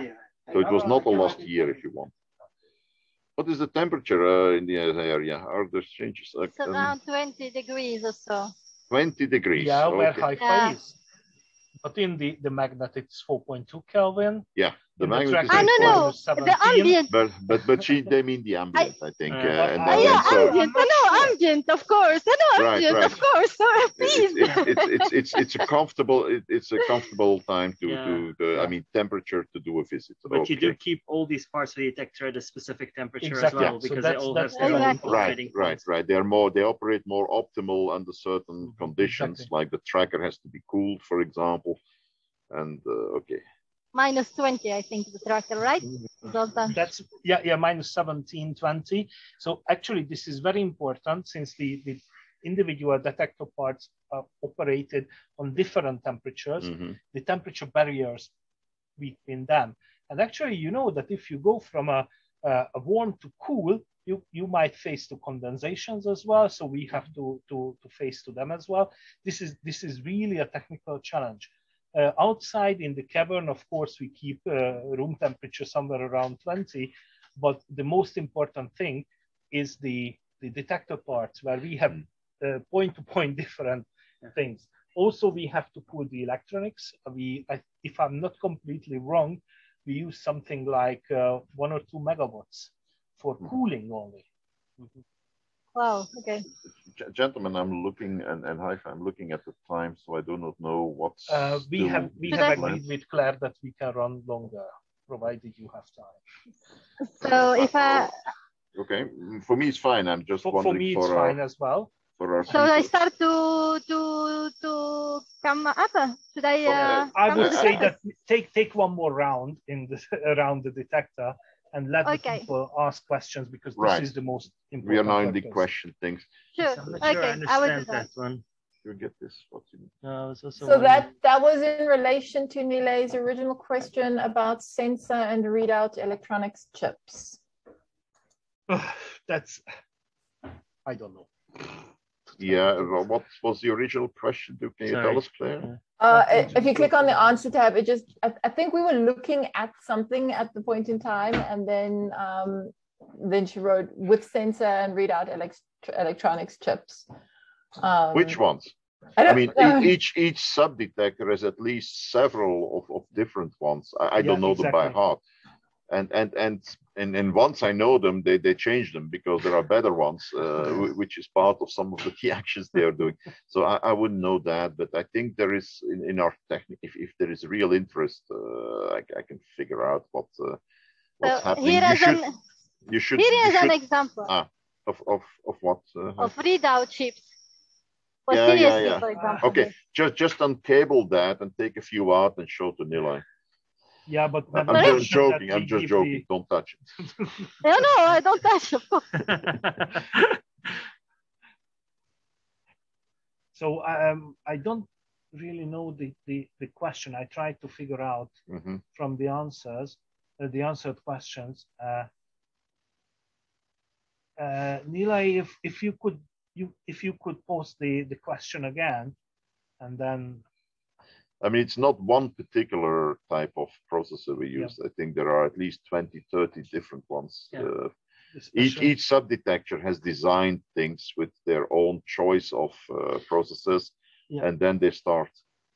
So it was not a lost year, if you want. What is the temperature uh, in the area? Are there changes? Uh, It's around 20 degrees or so. 20 degrees. Yeah, where okay. Haifa Yeah. is. But in the, the magnet, it's 4.2 Kelvin. Yeah, the in the magnet is tracker I at know. minus The ambient. But but but she they mean the ambient, I, think. Uh, uh, and then, yeah, so ambient. I know ambient, of course. I know Right, ambient, of course. So, please. it's, it's, it's it's it's a comfortable it, it's a comfortable time to Yeah. to the I mean temperature to do a visit. But you do keep all these parts of the detector at a specific temperature Exactly. as well, So because that's- they all that's have their the own Exactly. Right, operating right, right. They are more they operate more optimal under certain conditions, Exactly. like the tracker has to be cooled, for example. And uh, okay, Minus 20, I think, the tracker, right? Zoltan? That's yeah, yeah, minus 17, 20. So actually, this is very important since the, the individual detector parts are operated on different temperatures, mhm. the temperature barriers between them. And actually, you know that if you go from a, a, a warm to cool, you, you might face the condensations as well. So we have to, to, to face to them as well. This is, this is really a technical challenge. Uh, outside in the cavern, of course, we keep uh, room temperature somewhere around 20, but the most important thing is the, the detector parts where we have uh, point-to-point different things. Also, we have to cool the electronics. We, I, if I'm not completely wrong, we use something like uh, one or two megawatts for cooling only. Wow, okay. Gentlemen, I'm looking and and hi, I'm looking at the time, so I do not know what's. Uh, we have we have agreed with Claire that we can run longer, provided you have time. So if I, Okay, for me it's fine. I'm just For, for wondering me, for, it's our, fine as well. for our so I start to to to come up. Should I? Uh, I would say that take take one more round in the around the detector and let the Okay. people ask questions because this Right. is the most important. We are now in the question things. Sure. I'm not sure I Okay, I will do that. that one. You get this? What's in No, I So wondering- that that was in relation to Nilay's original question about sensor and readout electronics chips. That's I don't know. Yeah, well, what was the original question? Do Can you Sorry. tell us, Claire? Uh, if you click on the answer tab, it just, I, I think we were looking at something at the point in time and then, um, then she wrote with sensor and readout elect- electronics chips. Um, Which ones? I, I don't mean, know. each each sub detector has at least several of, of different ones. I, I Yeah, don't know them by heart. And and and and and once I know them, they they change them because there are better ones, uh, which is part of some of the key actions they are doing. So I, I wouldn't know that, but I think there is in, in our technique, if, if there is real interest, uh, I, I can figure out what uh, what's So happening. here You should an you should, here is an example Ah, of of of what? Uh, of readout chips. For Yeah, yeah, yeah. for example. Okay, just just uncable that and take a few out and show to Nilay. Yeah, but I'm then just joking. I'm just joking. Don't touch it. No, no, I don't touch. Of course. So um, I don't really know the, the, the question. I tried to figure out Mhm. from the answers, uh, the answered questions. Uh, uh, Nilay, if, if you could you if you could post the, the question again, and then I mean, it's not one particular type of processor we Yeah. use. I think there are at least 20, 30 different ones. Yeah. Uh, each each sub-detector has designed things with their own choice of uh, processors, Yeah. and then they start